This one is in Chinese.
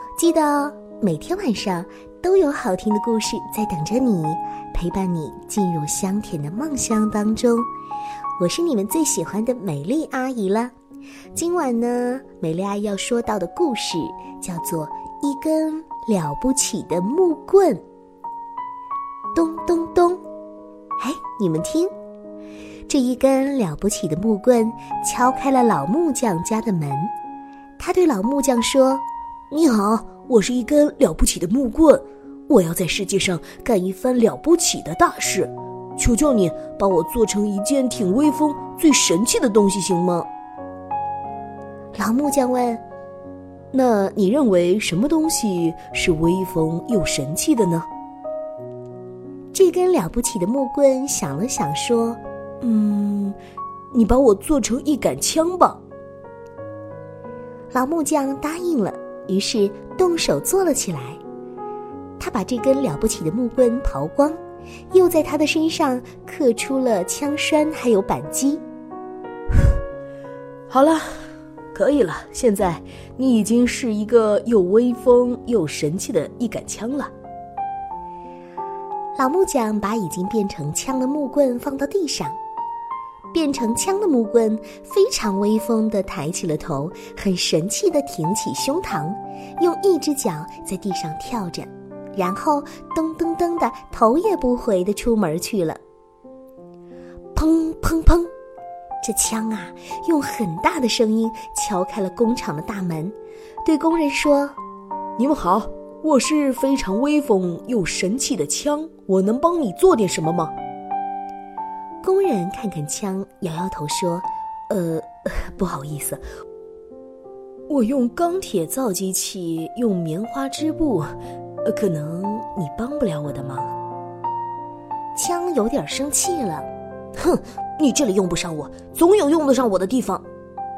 记得每天晚上都有好听的故事在等着你，陪伴你进入香甜的梦乡当中。我是你们最喜欢的美丽阿姨了。今晚呢，美丽阿姨要说到的故事叫做《一根了不起的木棍》。咚咚咚，哎，你们听。这一根了不起的木棍敲开了老木匠家的门，他对老木匠说：“你好，我是一根了不起的木棍，我要在世界上干一番了不起的大事，求求你把我做成一件挺威风、最神气的东西，行吗？”老木匠问：“那你认为什么东西是威风又神气的呢？”这根了不起的木棍想了想说。嗯，你把我做成一杆枪吧。老木匠答应了，于是动手做了起来。他把这根了不起的木棍刨光，又在他的身上刻出了枪栓，还有扳机。好了，可以了。现在你已经是一个又威风又神气的一杆枪了。老木匠把已经变成枪的木棍放到地上。变成枪的木棍非常威风地抬起了头，很神气地挺起胸膛，用一只脚在地上跳着，然后噔噔噔的头也不回地出门去了。砰砰砰，这枪啊，用很大的声音敲开了工厂的大门，对工人说：“你们好，我是非常威风又神气的枪，我能帮你做点什么吗？”工人看看枪，摇摇头说：“呃，不好意思，我用钢铁造机器，用棉花织布，可能你帮不了我的忙。”枪有点生气了：“哼，你这里用不上我，总有用得上我的地方。”